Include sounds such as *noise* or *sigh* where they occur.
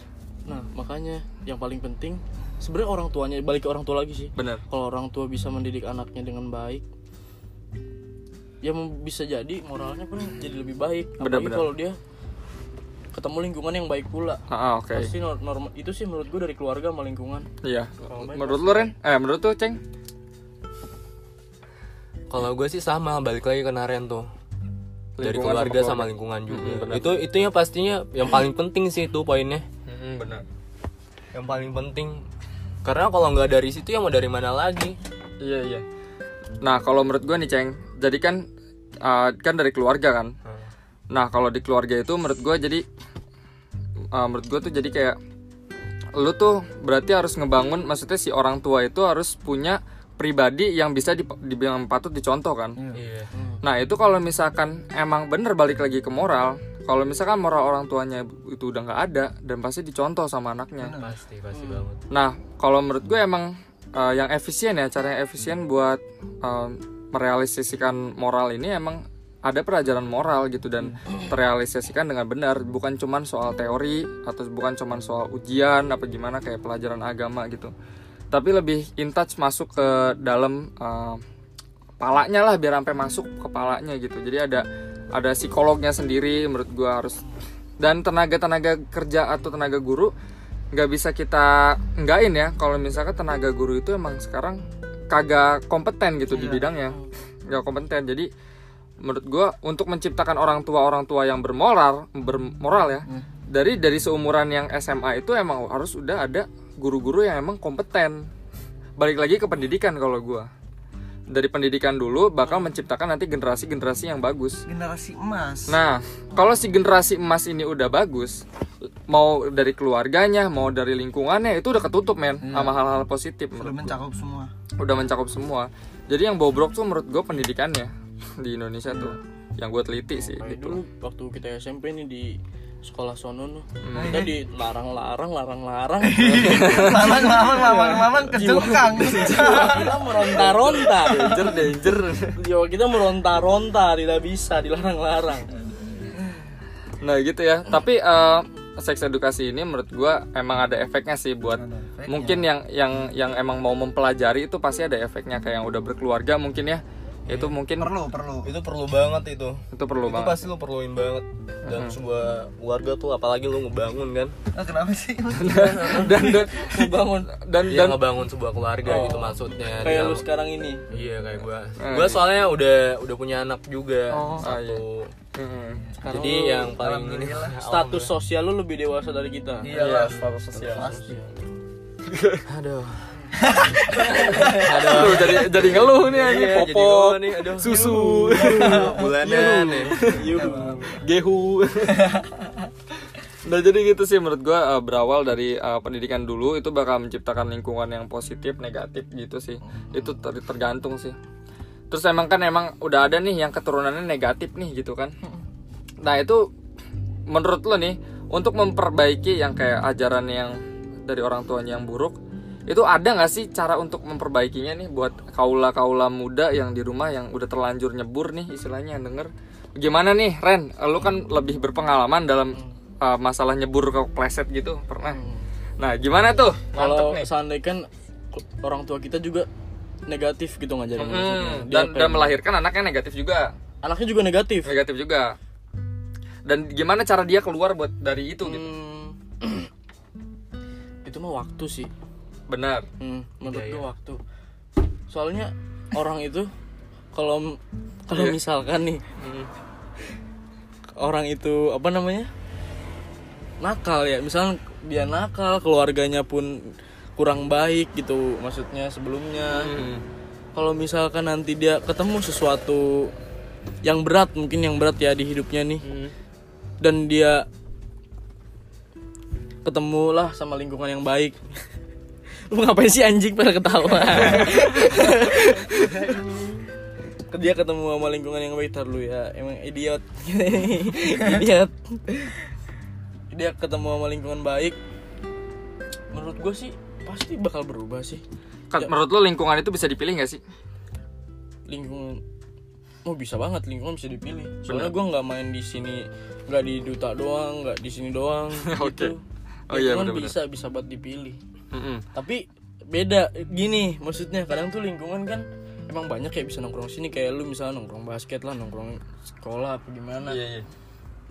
nah makanya yang paling penting sebenarnya orang tuanya balik ke orang tua lagi sih Benar. kalau orang tua bisa mendidik anaknya dengan baik ya mem- bisa jadi moralnya pun jadi lebih baik apalagi Benar-benar. kalau dia ketemu lingkungan yang baik pula Ah, ah, oke. pasti nor- norma- itu sih menurut gue dari keluarga sama lingkungan Iya. Menurut lu Ren? Eh, menurut tuh Ceng? Kalau gue sih sama, balik lagi ke Naren tuh. Lingkungan Dari sama keluarga sama keluarga. lingkungan juga. Mm-mm, benar. itu itunya pastinya yang paling penting sih itu poinnya. Hmm, benar. Yang paling penting. Karena kalau nggak dari situ ya mau dari mana lagi? Iya iya. Nah kalau menurut gue nih ceng, jadi kan uh, kan dari keluarga kan. Nah kalau di keluarga itu menurut gue jadi uh, menurut gue tuh jadi kayak lu tuh berarti harus ngebangun maksudnya si orang tua itu harus punya pribadi yang bisa dip- di, yang patut dicontoh kan. Iya. Nah itu kalau misalkan emang bener balik lagi ke moral, kalau misalkan moral orang tuanya itu udah nggak ada dan pasti dicontoh sama anaknya. Pasti, pasti banget. Nah, kalau menurut gue emang eh, yang efisien ya, cara yang efisien buat eh, merealisasikan moral ini emang ada pelajaran moral gitu dan terrealisasikan dengan benar, bukan cuman soal teori atau bukan cuman soal ujian apa gimana kayak pelajaran agama gitu. Tapi lebih in touch masuk ke dalam eh, kepalanya lah biar sampai masuk kepalanya gitu. Jadi ada ada psikolognya sendiri menurut gue harus dan tenaga-tenaga kerja atau tenaga guru nggak bisa kita enggain ya kalau misalkan tenaga guru itu emang sekarang kagak kompeten gitu di bidangnya nggak kompeten jadi menurut gua untuk menciptakan orang tua orang tua yang bermoral bermoral ya dari dari seumuran yang SMA itu emang harus udah ada guru-guru yang emang kompeten balik lagi ke pendidikan kalau gua dari pendidikan dulu bakal menciptakan nanti generasi-generasi yang bagus generasi emas Nah, kalau si generasi emas ini udah bagus, mau dari keluarganya, mau dari lingkungannya itu udah ketutup men sama hal-hal positif udah menurut mencakup *laughs* semua gua. udah mencakup semua. Jadi yang bobrok tuh menurut gue pendidikannya *laughs* di Indonesia tuh yang gue teliti sih kayak gitu. dulu waktu kita SMP nih di sekolah sono nih Hmm. kita dilarang-larang larang-larang lamang lamang lamang lamang kejengkang kita meronta-ronta Danger danger. jiwa kita meronta-ronta tidak bisa dilarang-larang Nah gitu ya. Tapi eh, seks edukasi ini menurut gue emang ada efeknya sih buat mungkin yang yang yang emang mau mempelajari itu pasti ada efeknya kayak yang udah berkeluarga mungkin ya itu mungkin *laughs* perlu perlu itu Iya. perlu banget itu itu perlu itu banget pasti lu perluin banget dalam Hmm. sebuah keluarga tuh apalagi lu ngebangun kan ah, kenapa sih ya. *laughs* dan dan bangun dan, dia dan ngebangun sebuah keluarga Oh. gitu maksudnya kayak Dia- lu sekarang ini iya kayak gua gua soalnya udah udah punya anak juga Ah, Oh, ah, iya. satu Mm-mm. jadi yang paling ini Iya, status sosial lu lebih dewasa dari kita iyalah status sosial pasti aduh *laughs* aduh jadi jadi ngeluh nih anjing. Iya, jadi popok ngeluh nih, aduh. susu Iya, bulanan ya gehu nah jadi gitu sih menurut gua eh, berawal dari eh, pendidikan dulu itu bakal menciptakan lingkungan yang positif negatif gitu sih itu ter- tergantung sih terus emang kan emang udah ada nih yang keturunannya negatif nih gitu kan nah itu menurut lo nih untuk memperbaiki yang kayak ajaran yang dari orang tuanya yang buruk itu ada nggak sih cara untuk memperbaikinya nih buat kaula kaula muda yang di rumah yang udah terlanjur nyebur nih istilahnya yang denger gimana nih Ren lo kan lebih berpengalaman dalam Hmm. uh, masalah nyebur ke kleset gitu pernah nah gimana tuh kalau seandainya kan orang tua kita juga negatif gitu ngajarin maksudnya. Hmm, Dia ya? dan dan pengen- melahirkan anaknya negatif juga anaknya juga negatif negatif juga dan gimana cara dia keluar buat dari itu gitu Hmm. itu mah waktu sih benar Hmm, menurut Iya, gue waktu. Soalnya orang itu kalau kalau Iya. misalkan nih Hmm. orang itu apa namanya nakal ya, misalnya dia nakal, keluarganya pun kurang baik gitu maksudnya sebelumnya. Kalau misalkan nanti dia ketemu sesuatu yang berat mungkin yang berat ya di hidupnya nih dan dia ketemulah sama lingkungan yang baik *laughs* lu ngapain sih anjing pada ketawa *laughs* dia ketemu sama lingkungan yang baik tar lu ya emang idiot *laughs* idiot dia ketemu sama lingkungan baik menurut gue sih pasti bakal berubah sih Kan, Ya. menurut lo lingkungan itu bisa dipilih nggak sih lingkungan oh bisa banget lingkungan bisa dipilih soalnya gue nggak main di sini nggak di duta doang nggak di sini doang *laughs* Oke. gitu Oh iya, Hmm, Lingkungan bener-bener. bisa bisa buat dipilih Mm-mm. tapi beda gini maksudnya kadang tuh lingkungan kan emang banyak ya bisa nongkrong sini kayak lu misalnya nongkrong basket lah nongkrong sekolah apa gimana Iya, iya.